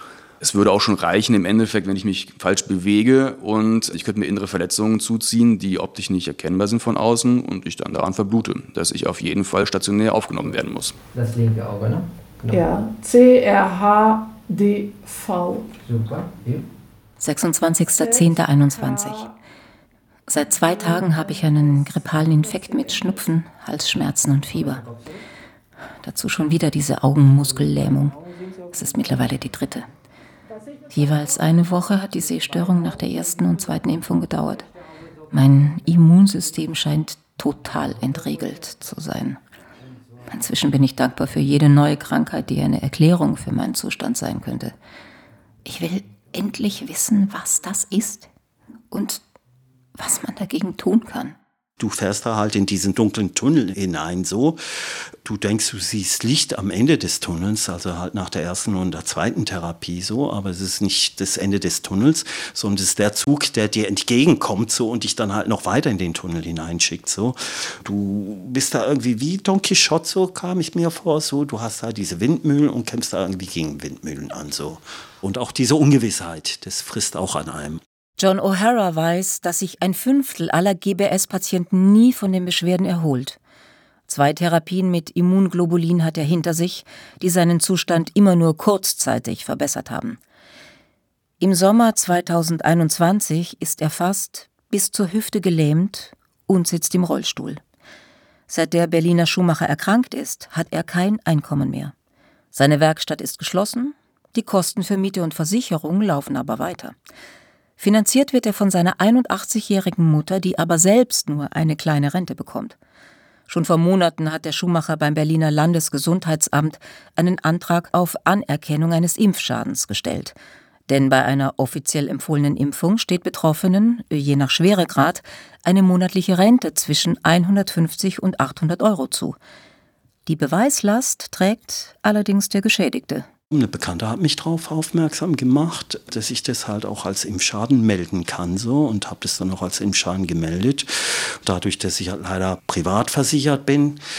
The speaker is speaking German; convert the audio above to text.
Es würde auch schon reichen im Endeffekt, wenn ich mich falsch bewege und ich könnte mir innere Verletzungen zuziehen, die optisch nicht erkennbar sind von außen und ich dann daran verblute, dass ich auf jeden Fall stationär aufgenommen werden muss. Das linke Auge, ne? Genau. Ja, C-R-H-D-V. Super. Hier. 26.10.21. Seit zwei Tagen habe ich einen grippalen Infekt mit Schnupfen, Halsschmerzen und Fieber. Dazu schon wieder diese Augenmuskellähmung. Es ist mittlerweile die dritte. Jeweils eine Woche hat die Sehstörung nach der ersten und zweiten Impfung gedauert. Mein Immunsystem scheint total entregelt zu sein. Inzwischen bin ich dankbar für jede neue Krankheit, die eine Erklärung für meinen Zustand sein könnte. Ich will endlich wissen, was das ist und was man dagegen tun kann. Du fährst da halt in diesen dunklen Tunnel hinein so. Du denkst, du siehst Licht am Ende des Tunnels, also halt nach der ersten und der zweiten Therapie so, aber es ist nicht das Ende des Tunnels, sondern es ist der Zug, der dir entgegenkommt so und dich dann halt noch weiter in den Tunnel hineinschickt so. Du bist da irgendwie wie Don Quixote so, kam ich mir vor, so. Du hast da diese Windmühlen und kämpfst da irgendwie gegen Windmühlen an so. Und auch diese Ungewissheit, das frisst auch an einem. John O'Hara weiß, dass sich ein Fünftel aller GBS-Patienten nie von den Beschwerden erholt. Zwei Therapien mit Immunglobulin hat er hinter sich, die seinen Zustand immer nur kurzzeitig verbessert haben. Im Sommer 2021 ist er fast bis zur Hüfte gelähmt und sitzt im Rollstuhl. Seit der Berliner Schuhmacher erkrankt ist, hat er kein Einkommen mehr. Seine Werkstatt ist geschlossen, die Kosten für Miete und Versicherung laufen aber weiter. Finanziert wird er von seiner 81-jährigen Mutter, die aber selbst nur eine kleine Rente bekommt. Schon vor Monaten hat der Schuhmacher beim Berliner Landesgesundheitsamt einen Antrag auf Anerkennung eines Impfschadens gestellt. Denn bei einer offiziell empfohlenen Impfung steht Betroffenen, je nach Schweregrad, eine monatliche Rente zwischen 150 und 800 Euro zu. Die Beweislast trägt allerdings der Geschädigte, eine Bekannte hat mich darauf aufmerksam gemacht, dass ich das halt auch als Impfschaden melden kann so und habe das dann auch als Impfschaden gemeldet. Dadurch, dass ich halt leider privat versichert bin,